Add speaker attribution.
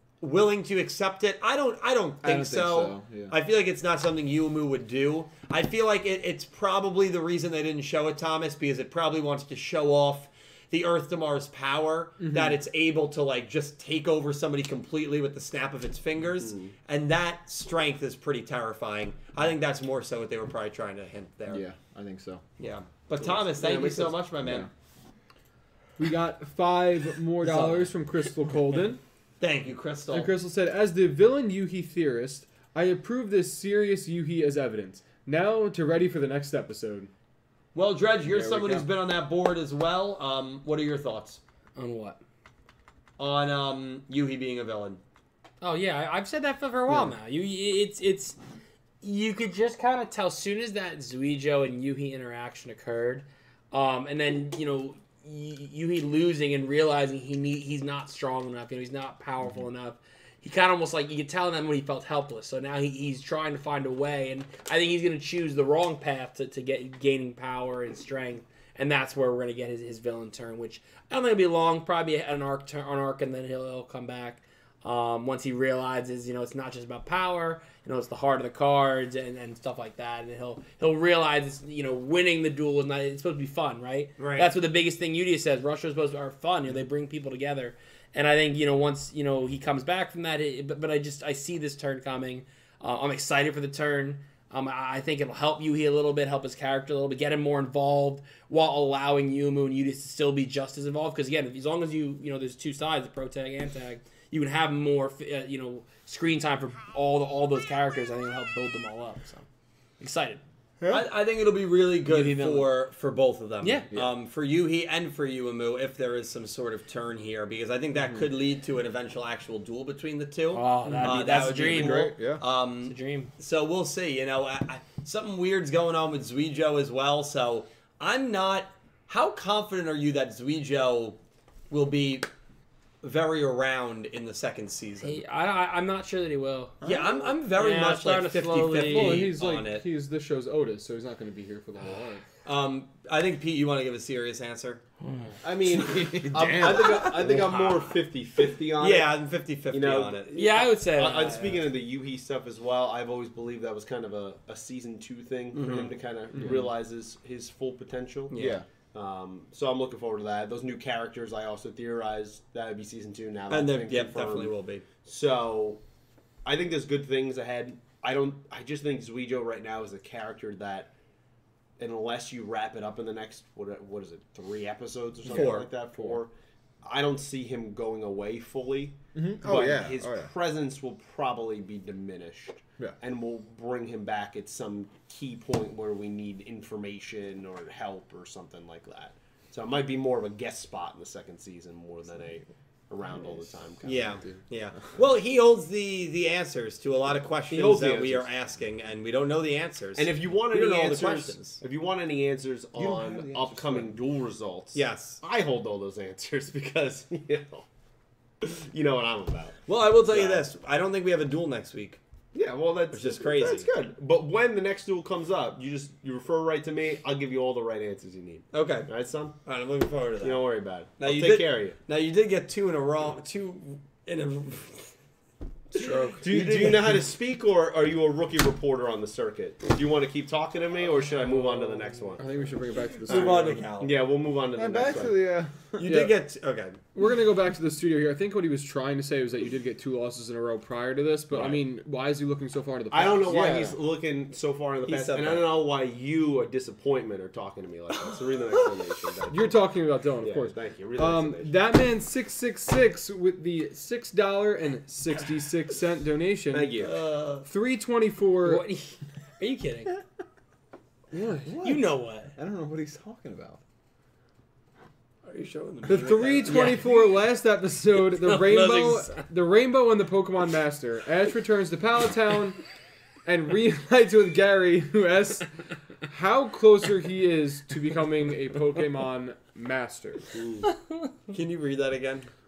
Speaker 1: willing to accept it? I don't I don't think
Speaker 2: I don't think
Speaker 1: so.
Speaker 2: so, yeah.
Speaker 1: I feel like it's not something Uamu would do. I feel like it, it's probably the reason they didn't show it, Thomas, because it probably wants to show off the Earth Damar's power
Speaker 2: Mm-hmm.
Speaker 1: that it's able to like just take over somebody completely with the snap of its fingers,
Speaker 2: Mm-hmm.
Speaker 1: and that strength is pretty terrifying. I think that's more so what they were probably trying to hint there.
Speaker 2: Yeah, I think so.
Speaker 1: Yeah. But Thomas, thank you
Speaker 3: makes
Speaker 1: so
Speaker 3: sense.
Speaker 1: much, my man.
Speaker 4: We got five more dollars from Crystal Colden.
Speaker 1: Thank you, Crystal.
Speaker 4: And Crystal said, as the villain Yuhi theorist, I approve this serious Yuhi as evidence. Now to ready for the next episode.
Speaker 1: Well, Dredge, you're
Speaker 2: There we
Speaker 1: someone
Speaker 2: go.
Speaker 1: who's been on that board as well. Um, what are your thoughts
Speaker 5: On what?
Speaker 1: on um, Yuhi being a villain?
Speaker 5: Oh yeah, I- I've said that for, for a while now. You, it's it's you could just kind of tell soon as that Zuijo and Yuhi interaction occurred, um, and then you know Y- Yuhi losing and realizing he need, he's not strong enough. You know he's not powerful enough. He kind of almost like you could tell him when he felt helpless. So now he, he's trying to find a way, and I think he's going to choose the wrong path to, to get gaining power and strength. And that's where we're going to get his, his villain turn, which I don't think it'll be long. Probably an arc, turn, an arc, and then he'll, he'll come back um, once he realizes, you know, it's not just about power, you know, it's the heart of the cards and, and stuff like that. And he'll he'll realize, it's, you know, winning the duel is not it's supposed to be fun, right?
Speaker 1: Right.
Speaker 5: That's what the biggest thing Yudia says. Russia is supposed to are fun. You know, they bring people together. And I think you know once you know he comes back from that, it, but, but I just I see this turn coming. Uh, I'm excited for the turn. Um, I I think it'll help Yuhi a little bit, help his character a little bit, get him more involved while allowing Yumu and Yuta to still be just as involved. Because again, if, as long as you you know there's two sides, the pro tag and tag, you can have more uh, you know screen time for all the, all those characters. I think it'll help build them all up. So excited.
Speaker 1: I, I think it'll be really good
Speaker 5: Yuhi villain.
Speaker 1: for for both of them.
Speaker 5: Yeah.
Speaker 1: Um, for Yuhi and for Yuumu, if there is some sort of turn here, because I think that could lead to an eventual actual duel between the two.
Speaker 5: Hmm. Oh, that'd be,
Speaker 1: Uh, that
Speaker 5: that's a
Speaker 1: would be
Speaker 5: dream.
Speaker 1: cool.
Speaker 5: It's
Speaker 2: Great, yeah.
Speaker 1: Um,
Speaker 5: a dream.
Speaker 1: So we'll see. You know, I, I, something weird's going on with Zuijo as well. So I'm not. How confident are you that Zuijo will be very around in the second season?
Speaker 5: He, I, I, I'm not sure that he will.
Speaker 1: yeah, I'm, I'm very
Speaker 5: Yeah,
Speaker 1: much like
Speaker 5: starting to
Speaker 1: 50
Speaker 5: slowly-
Speaker 1: 50
Speaker 4: Well, he's
Speaker 1: on
Speaker 4: like
Speaker 1: it.
Speaker 4: he's this show's Otis, so he's not going to be here for the whole arc.
Speaker 1: Um, I think, Pete, you want to give a serious answer?
Speaker 3: I mean, I'm- I
Speaker 2: Damn.
Speaker 3: think, I, I think I'm more 50-50 on it.
Speaker 1: yeah, I'm 50 50
Speaker 3: you know,
Speaker 1: on it.
Speaker 5: Yeah, I would say.
Speaker 3: I, I,
Speaker 5: that.
Speaker 3: speaking of the Yuhi stuff as well, I've always believed that was kind of a, a season two thing for him to kind of realize his, his full potential.
Speaker 2: Yeah.
Speaker 3: Um, so I'm looking forward to that. Those new characters, I also theorized that would be season two now.
Speaker 1: And
Speaker 3: that's
Speaker 1: there
Speaker 3: been
Speaker 1: yeah,
Speaker 3: confirmed.
Speaker 1: definitely will be.
Speaker 3: So I think there's good things ahead. I don't. I just think Zuijo right now is a character that, unless you wrap it up in the next what what is it three episodes or something
Speaker 1: Four.
Speaker 3: like that four, I don't see him going away fully.
Speaker 2: Oh,
Speaker 3: but
Speaker 2: yeah.
Speaker 3: his
Speaker 2: Oh, yeah.
Speaker 3: presence will probably be diminished.
Speaker 2: Yeah.
Speaker 3: And we'll bring him back at some key point where we need information or help or something like that. So it might be more of a guest spot in the second season more than a around all the time. Kind
Speaker 1: Yeah, yeah. Well, he holds the the answers to a lot of questions
Speaker 3: holds the
Speaker 1: that we are
Speaker 3: answers.
Speaker 1: asking, and we don't know the answers.
Speaker 3: And if you want
Speaker 1: We
Speaker 3: any
Speaker 1: don't know all the
Speaker 3: answers,
Speaker 1: questions.
Speaker 3: if you want any answers
Speaker 2: don't have
Speaker 3: on
Speaker 2: the answers
Speaker 3: upcoming duel results,
Speaker 1: yes,
Speaker 3: I hold all those answers because you know, you know what I'm about.
Speaker 1: Well, I will tell you
Speaker 3: Yeah.
Speaker 1: this: I don't think we have a duel next week.
Speaker 3: Yeah, well, that's
Speaker 1: Which is crazy.
Speaker 3: That's good. But when the next duel comes up, you just you refer right to me. I'll give you all the right answers you need.
Speaker 1: Okay,
Speaker 3: All right, son.
Speaker 1: All right, I'm looking forward to that.
Speaker 3: You don't worry about it.
Speaker 1: Now
Speaker 3: I'll
Speaker 1: you
Speaker 3: take
Speaker 1: did-
Speaker 3: care of you.
Speaker 1: now you did get two in a wrong, two in a.
Speaker 4: Stroke.
Speaker 3: Do you, do you know how to speak, or are you a rookie reporter on the circuit? Do you want to keep talking to me, or should I move on to the next
Speaker 4: I
Speaker 3: one?
Speaker 4: think we should bring it back to the
Speaker 1: Move
Speaker 4: studio.
Speaker 1: on to Cal.
Speaker 3: Yeah, we'll move on to the
Speaker 2: And
Speaker 3: next
Speaker 2: back
Speaker 3: one.
Speaker 2: to the. Uh,
Speaker 1: You
Speaker 4: Yeah.
Speaker 1: did get t- okay.
Speaker 4: We're gonna go back to the studio here. I think what he was trying to say was that you did get two losses in a row prior to this, but I
Speaker 3: Right.
Speaker 4: mean, why is he looking so far to the?
Speaker 3: I don't know why
Speaker 2: Yeah.
Speaker 3: he's looking so far in the
Speaker 1: He
Speaker 3: past,
Speaker 1: said
Speaker 3: and I
Speaker 1: that.
Speaker 3: don't know why you, a disappointment, are talking to me like that. So read the explanation. Thank you.
Speaker 4: You're talking about Dylan, of
Speaker 3: Yeah,
Speaker 4: course.
Speaker 3: Thank you. Read the
Speaker 4: Um,
Speaker 3: explanation.
Speaker 4: that man six six six with the six dollar and sixty six cent donation.
Speaker 3: Thank you.
Speaker 1: Uh,
Speaker 4: Three twenty four.
Speaker 5: What- are you kidding? You know what?
Speaker 2: I don't know what he's talking about.
Speaker 1: Are you showing
Speaker 4: The three twenty four last episode. The
Speaker 5: Those
Speaker 4: rainbow,
Speaker 5: ex-
Speaker 4: the rainbow, and the Pokemon Master. Ash returns to Palatown and reunites with Gary, who asks how closer he is to becoming a Pokemon Master.
Speaker 1: Can you read that again?